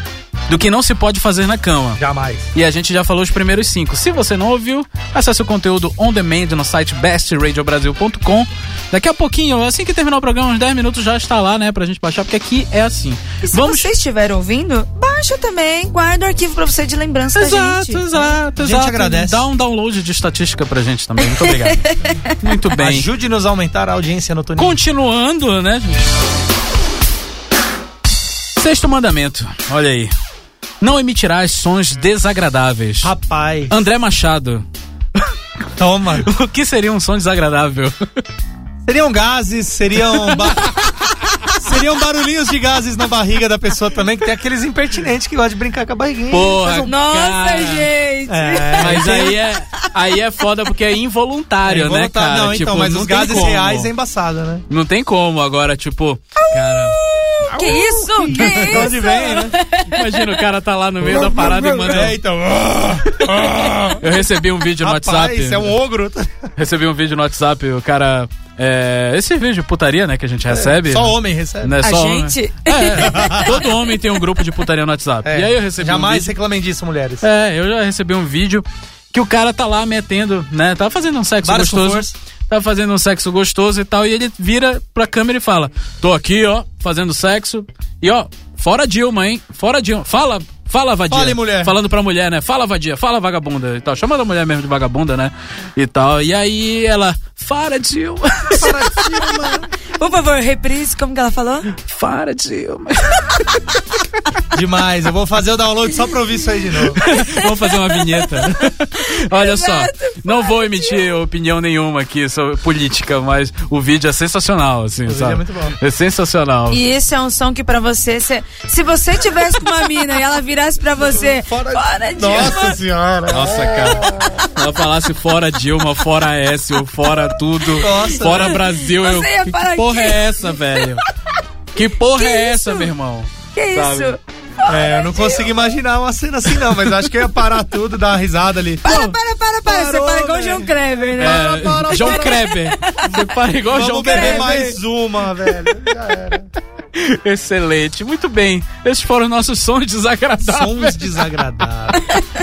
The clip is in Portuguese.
do que não se pode fazer na cama. Jamais. E a gente já falou os primeiros cinco. Se você não ouviu, acesse o conteúdo on demand no site bestradiobrasil.com. Daqui a pouquinho, assim que terminar o programa, uns 10 minutos já está lá, né, pra gente baixar, porque aqui é assim. E se você estiver ouvindo, baixa também, guarda o arquivo pra você de lembrança da Exato, gente. exato, A gente exato. agradece. Dá um download de estatística pra gente também. Muito obrigado. Muito bem. Ajude-nos a aumentar a audiência no Toninho. Continuando, né, gente? Sexto mandamento. Olha aí. Não emitirás sons desagradáveis. Rapaz, André Machado. toma. O que seria um som desagradável? Seriam gases, seriam. ba- seriam barulhinhos de gases na barriga da pessoa também, que tem aqueles impertinentes que gostam de brincar com a barriguinha. Porra, Nossa, cara. gente! É, Mas aí é. Aí é foda porque é involuntário, né, involuntário. cara? Não, então, Tipo, mas não os tem gases como. reais é embaçado, né? Não tem como agora, tipo. Cara, Que isso? Que De onde É isso? vem, né? imagina o cara tá lá no meio da parada e É, manda. um então. ah, Eu recebi um vídeo no Rapaz, WhatsApp. é um ogro. Recebi um vídeo no WhatsApp, o cara. É, esse vídeo de putaria, né, que a gente recebe. Só homem recebe. Né, A só homem. gente. É, todo homem tem um grupo de putaria no WhatsApp. É, E aí eu recebi um Jamais vídeo. reclamem disso, mulheres. É, eu já recebi um vídeo que o cara tá lá metendo, né? Tava fazendo um sexo Vários gostoso. confortos. Tava fazendo um sexo gostoso e tal. E ele vira pra câmera e fala: Tô aqui, ó, fazendo sexo. E ó, fora Dilma, hein? Fora Dilma. Fala. Fala, vadia. Fale, mulher. Falando pra mulher, né? Fala, vadia. Fala, vagabunda e tal. Chamando a mulher mesmo de vagabunda, né? E tal. E aí ela... Fara, Dilma. Por favor, reprise, como que ela falou? Fara, Dilma. Demais, eu vou fazer o download só pra ouvir isso aí de novo. Vamos fazer uma vinheta. Olha só, não vou emitir opinião nenhuma aqui sobre política, mas o vídeo é sensacional, assim, vídeo sabe? é muito bom. É sensacional. E esse é um som que pra você, se, se você tivesse com uma mina e ela virasse pra você, Fora- fora de Nossa senhora. Nossa, cara. Ela falasse fora Dilma, fora Écio, fora tudo, Nossa. né? fora Brasil. Eu, Você ia que parar porra aqui. é essa, velho? Que porra Que é isso? essa, meu irmão? que isso? Sabe? É, eu não consigo imaginar uma cena assim não, mas acho que eu ia parar tudo, dar uma risada ali. Para, para, para, para. Parou, você para igual o velho. João Kreber, né? É, João Kreber. Você para igual Vamos João beber Kreber. mais uma, velho. Já era. Excelente. Muito bem. Esses foram nossos sons desagradáveis. Sons desagradáveis.